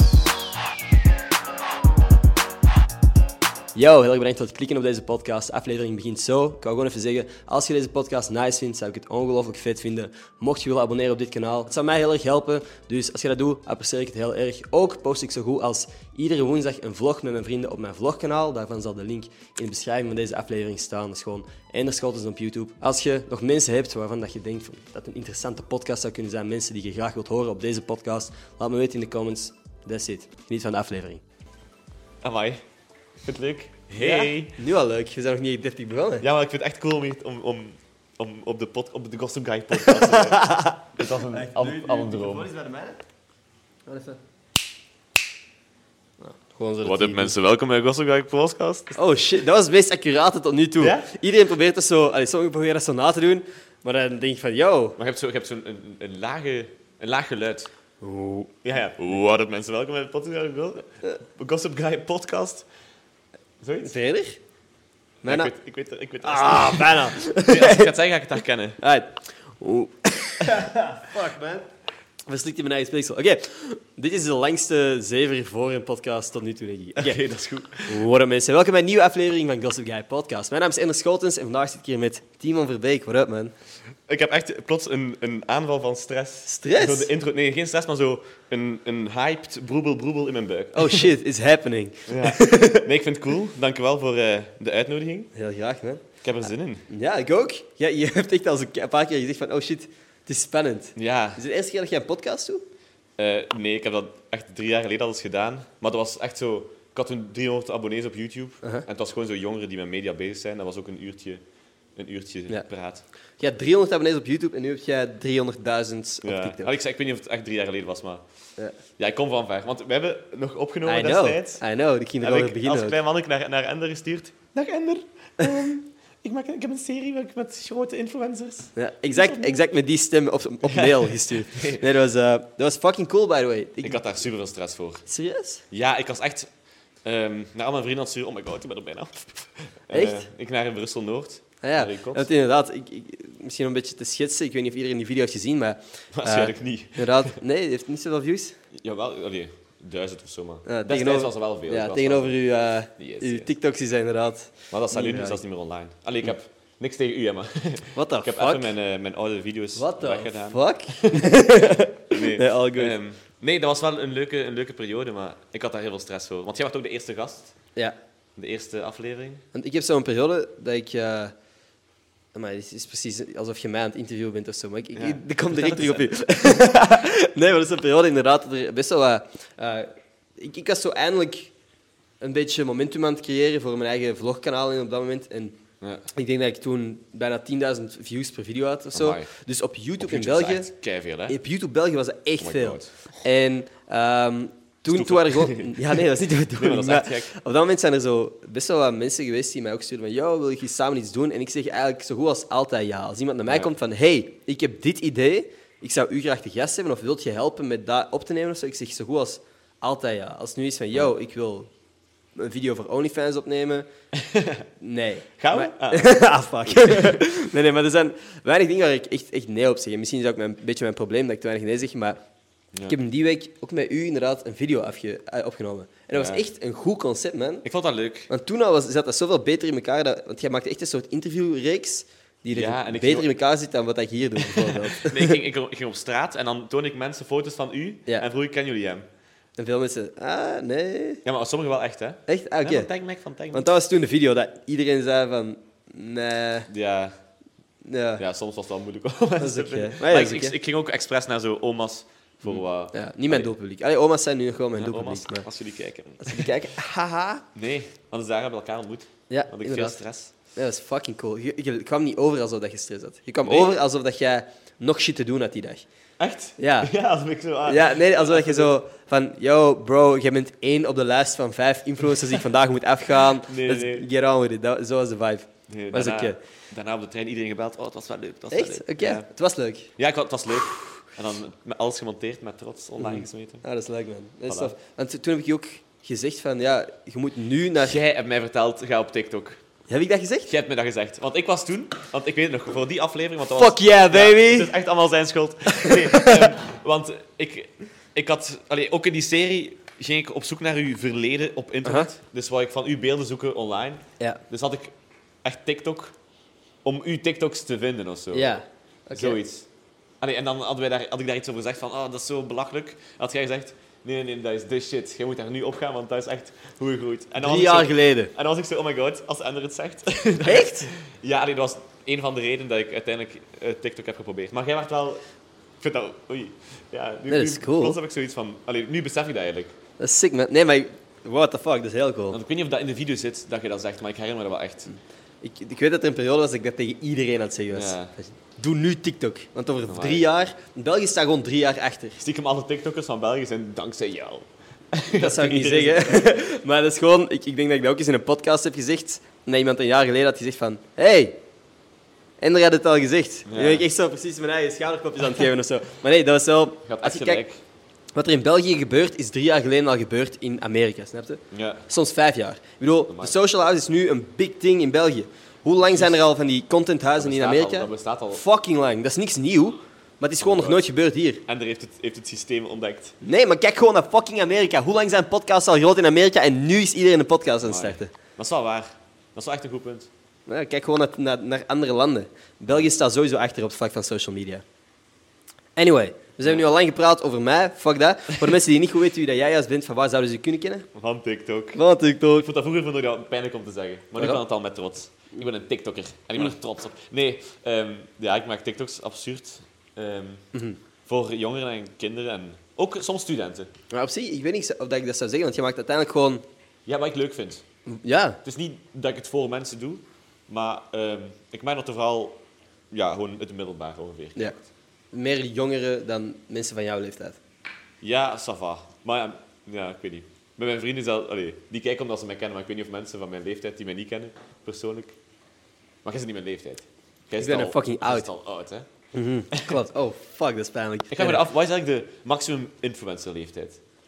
Yo, heel erg bedankt voor het klikken op deze podcast. De aflevering begint zo. Ik wou gewoon even zeggen, als je deze podcast nice vindt, zou ik het ongelooflijk vet vinden. Mocht je willen abonneren op dit kanaal, het zou mij heel erg helpen. Dus als je dat doet, apprecieer ik het heel erg. Ook post ik zo goed als iedere woensdag een vlog met mijn vrienden op mijn vlogkanaal. Daarvan zal de link in de beschrijving van deze aflevering staan. Dat is gewoon Ender Scholtens op YouTube. Als je nog mensen hebt waarvan dat je denkt van, dat een interessante podcast zou kunnen zijn, mensen die je graag wilt horen op deze podcast, laat me weten in de comments. That's it. Geniet van de aflevering. Amai. Vind je het leuk? Hey. Ja. nu al leuk. We zijn nog niet echt 30 begonnen. maar ik vind het echt cool om, hier- om, om, om op, de pod, op de Gossip Guy podcast te zijn. Het was een, al, al een droom. Gewoon zo dat What die- up mensen, welkom bij een Gossip Guy podcast. Oh shit, dat was het meest accurate tot nu toe. Ja? Iedereen probeert dat zo, allee, sommigen proberen dat zo na te doen, maar dan denk ik van, yo. Maar je hebt zo'n zo een, een, een lage, een laag geluid. Ja, ja. What up mensen, welkom bij de podcast, Go- Gossip Guy podcast. Zoiets? Verder? Ja, ik Bijna. weet, ik weet, ik weet Ah, bijna. Als ik het ga zeggen, ga ik het herkennen. Alright. Oeh. Fuck, man. Verslikte mijn eigen speeksel. Oké, dit is de langste zever voor een podcast tot nu toe, denk ik. Oké, Oké, dat is goed. What up, mensen. Welkom bij een nieuwe aflevering van Gossip Guy Podcast. Mijn naam is Ender Schotens en vandaag zit ik hier met Timon Verbeek. What up, man? Ik heb echt plots een, een aanval van stress. Stress? Zo de intro, nee, geen stress, maar zo een, een hyped broebel broebel in mijn buik. Oh shit, it's happening. Nee, ik vind het cool. Dankjewel voor eh, de uitnodiging. Heel graag, man. Ik heb er zin in. Ja, ik ook. Ja, je hebt echt al zo een paar keer gezegd van, oh shit, het is spannend. Ja. Is het de eerste keer dat jij een podcast doet? Eh, nee, ik heb dat echt drie jaar geleden al eens gedaan. Maar dat was echt zo... Ik had toen 300 abonnees op YouTube. Uh-huh. En het was gewoon zo jongeren die met media bezig zijn. Dat was ook een uurtje, een uurtje Ja. praat. Je hebt 300 abonnees op YouTube en nu heb jij 300.000 op Ja. TikTok. Allee, ik, zei- ik weet niet of het echt drie jaar geleden was, maar... Ja. Ja, ik kom van ver. Want we hebben nog I opgenomen know, destijds. I know. Ik ging er Heb wel ik weer beginnen. als klein mannetje naar, naar Ender gestuurd. Dag Ender, ehm, ik, maak, ik heb een serie met- met grote influencers. Ja, exact, exact met die stem op, op mail gestuurd. Nee, dat was, eh, dat was fucking cool, by the way. Ik- Ik had daar super veel stress voor. Serieus? Ja, ik was echt ehm, naar al mijn vrienden aan het sturen. Oh my god, ik ben er bijna. Echt? Eh, ik naar Brussel-Noord. Ah, ja, Naar die kot. want inderdaad. Ik, ik- misschien om een beetje te schetsen. Ik weet niet of iedereen die video heeft gezien, maar Eh. Waarschijnlijk niet. inderdaad... Nee, het heeft niet zoveel views. Jawel, allee, duizend of zo maar. Ja, Destijds Eh, tegenover- was er wel veel. Ik ja, was tegenover wel- uw, eh, Yes, uw yes. TikToks is inderdaad... Maar dat staat nu Ja. zelfs niet meer online. Allee, ik heb niks tegen u, hè, maar What the ik heb even fuck? mijn, eh, mijn oude video's What the weggedaan. fuck? Nee, Nee, all good. Ehm, nee, dat was wel een leuke, een leuke periode, maar ik had daar heel veel stress voor. Want jij was ook de eerste gast, Ja. de eerste aflevering. Want ik heb zo'n periode dat ik. eh maar het is precies alsof je mij aan het interviewen bent of zo. Maar ik, ik, Ja. ik kom direct terug op je. nee, maar dat is een periode inderdaad dat er best wel wat. eh, ik, ik was zo eindelijk een beetje momentum aan het creëren voor mijn eigen vlogkanaal in op dat moment. En Ja. ik denk dat ik toen bijna 10.000 views per video had of zo. Amai. Dus op YouTube, Op YouTube in België. is echt keiveel, hè? Op YouTube België was dat echt Oh my veel. God. En ehm, toen, toen waren er gewoon... Ja, nee, dat is niet de Nee, bedoeling. maar dat is maar echt op dat moment zijn er zo best wel wat mensen geweest die mij ook stuurden van... Yo, wil je samen iets doen? En ik zeg eigenlijk zo goed als altijd ja. Als iemand naar mij Ja. komt van... Hey, ik heb dit idee. Ik zou u graag te gast hebben. Of wilt je helpen met dat op te nemen? Of zo. Ik zeg zo goed als altijd ja. Als het nu is van... Yo, ik wil een video voor OnlyFans opnemen. Nee. Gaan we? Maar- Ah. ah, fuck. nee, nee, maar er zijn weinig dingen waar ik echt, echt nee op zeg. En misschien is dat ook mijn, een beetje mijn probleem dat ik te weinig nee zeg. Maar ik heb hem die week ook met u inderdaad een video afge- eh, opgenomen. En dat Ja. was echt een goed concept, man. Ik vond dat leuk. Want toen al was, zat dat zoveel beter in elkaar. Dat, want jij maakte echt een soort interviewreeks die er Ja, en ik beter ging in elkaar zit dan wat ik hier doe, bijvoorbeeld. Nee, ik, ging, ik, ging op straat en dan toon ik mensen foto's van u Ja. en vroeg ik, kennen jullie hem? en veel mensen, ah, nee. Ja, maar sommigen wel echt, hè? Echt? Ah, oké. Ja, van TagMac, van TagMac. Want dat was toen de video dat iedereen zei van, nee, Ja, ja. ja, soms was het wel moeilijk om mensen te oké. vinden. Maar ja, dat Maar ik, is ik, oké. Hm. ik ging ook expres naar zo oma's voor wat... Ja, niet mijn doelpubliek. Allee, oma's zijn nu nog wel mijn Ja, doelpubliek. oma's, maar als jullie kijken. als jullie kijken, haha. Nee, anders daar hebben we elkaar ontmoet. Ja, Had ik inderdaad. veel stress. Nee, Dat was fucking cool. Je, je kwam niet over alsof dat je stress had. Je kwam Nee. over alsof dat jij nog shit te doen had die dag. Echt? Ja. Ja, als ik zo... ah, Ja, nee, alsof dat je zo van... Yo, bro, jij bent één op de lijst van vijf influencers die ik vandaag moet afgaan. Nee, Let's nee. Get on with it. Dat, zo was de vibe. Nee, was daarna, oké. Daarna op de trein iedereen gebeld. Oh, het was wel leuk. Het was wel Echt? leuk. Oké, Ja. het was leuk. Ja, ik had- het was leuk. En dan met alles gemonteerd met trots Mhm. online gesmeten. Ja, Ah, dat is leuk, man. Dat is Voilà. tof. Want toen heb ik je ook gezegd van, ja, je moet nu naar... Nou, Jij hebt mij verteld, ga op TikTok. Heb ik dat gezegd? Jij hebt me dat gezegd. Want ik was toen, want ik weet het nog, voor die aflevering... Want dat was, Fuck yeah, Ja, baby! het is echt allemaal zijn schuld. Nee, ehm, want ik, ik had... Allee, ook in die serie ging ik op zoek naar uw verleden op internet. Dus wou ik van uw beelden zoeken online. Ja. Dus had ik echt TikTok om uw TikToks te vinden of zo. Ja. Oké. Zoiets. Allee, en dan hadden wij daar, had ik daar iets over gezegd van, oh, dat is zo belachelijk. Had jij gezegd, nee, nee, nee, dat is de shit. Je moet daar nu op gaan, want dat is echt hoe je groeit. En Drie dan, was ik jaar zo, geleden. en dan was ik zo, oh my god, als de ander het zegt. Echt? ja, allee, dat was een van de redenen dat ik uiteindelijk eh, TikTok heb geprobeerd. Maar jij werd wel... Ik vind dat... Oei. Ja, nu, Nee, dat is nu- cool. plots heb ik zoiets van... Allee, nu besef ik dat eigenlijk. Dat is sick, man. Nee, maar... What the fuck, dat is heel cool. Want ik weet niet of dat in de video zit, dat je dat zegt, maar ik herinner me dat wel echt. Ik, ik weet dat er een periode was dat ik dat tegen iedereen aan het zeggen was. Ja. Doe nu TikTok. Want over Amai. drie jaar... België staat gewoon drie jaar achter. Stiekem alle TikTokkers van België zijn dankzij jou. Dat zou ik niet Iedereen zeggen. maar dat is gewoon... Ik, ik denk dat ik dat ook eens in een podcast heb gezegd. En dat iemand een jaar geleden had gezegd van... Hey, Ender had het al gezegd. Ja. Nu ben ik echt zo precies mijn eigen schouderklopjes aan het geven of zo. Maar nee, dat was wel... als Gaat echt je kijkt, gelijk. wat er in België gebeurt, is drie jaar geleden al gebeurd in Amerika, snap je? Ja. Soms vijf jaar. Ik bedoel, de social house is nu een big thing in België. Hoe lang zijn er al van die contenthuizen in Dat bestaat Amerika? al, dat bestaat al. Fucking lang. Dat is niks nieuw. Maar het is gewoon nog nooit gebeurd hier. En er heeft het, heeft het systeem ontdekt. Nee, maar kijk gewoon naar fucking Amerika. Hoe lang zijn podcasts al groot in Amerika en nu is iedereen een podcast aan het Maar- starten. Dat is wel waar. Dat is wel echt een goed punt. Nou, kijk gewoon naar, naar, naar andere landen. België staat sowieso achter op het vlak van social media. Anyway, we hebben nu al lang gepraat over mij. Fuck dat. Voor de mensen die niet goed weten wie dat jij juist bent, van waar zouden ze je kunnen kennen? Van TikTok. Ik Van TikTok. vond dat vroeger vond ik dat pijnlijk om te zeggen. Maar nu Waarom? kan het al met trots. Ik ben een TikToker. En ik ben er trots op. Nee, ehm, ja, ik maak TikToks absurd. ehm, Voor jongeren en kinderen. En ook soms studenten. Maar op zich, ik weet niet of dat ik dat zou zeggen, want je maakt uiteindelijk gewoon... Ja, wat ik leuk vind. Ja, Het is niet dat ik het voor mensen doe. Maar ehm, ik maak dat er vooral... Ja, gewoon het middelbaar ongeveer. ja. meer jongeren dan mensen van jouw leeftijd. Ja, sava. Maar ja, ja, ik weet niet. Met mijn vrienden is dat... Allee, die kijken omdat ze mij kennen, maar ik weet niet of mensen van mijn leeftijd die mij niet kennen, persoonlijk. Maar jij is niet mijn leeftijd. Jij Ik zit ben al- een fucking jij zit oud. al oud, hè. Klopt. Oh, fuck, dat is pijnlijk. Hm. Ik ga me af, wat is eigenlijk de maximum influencer leeftijd?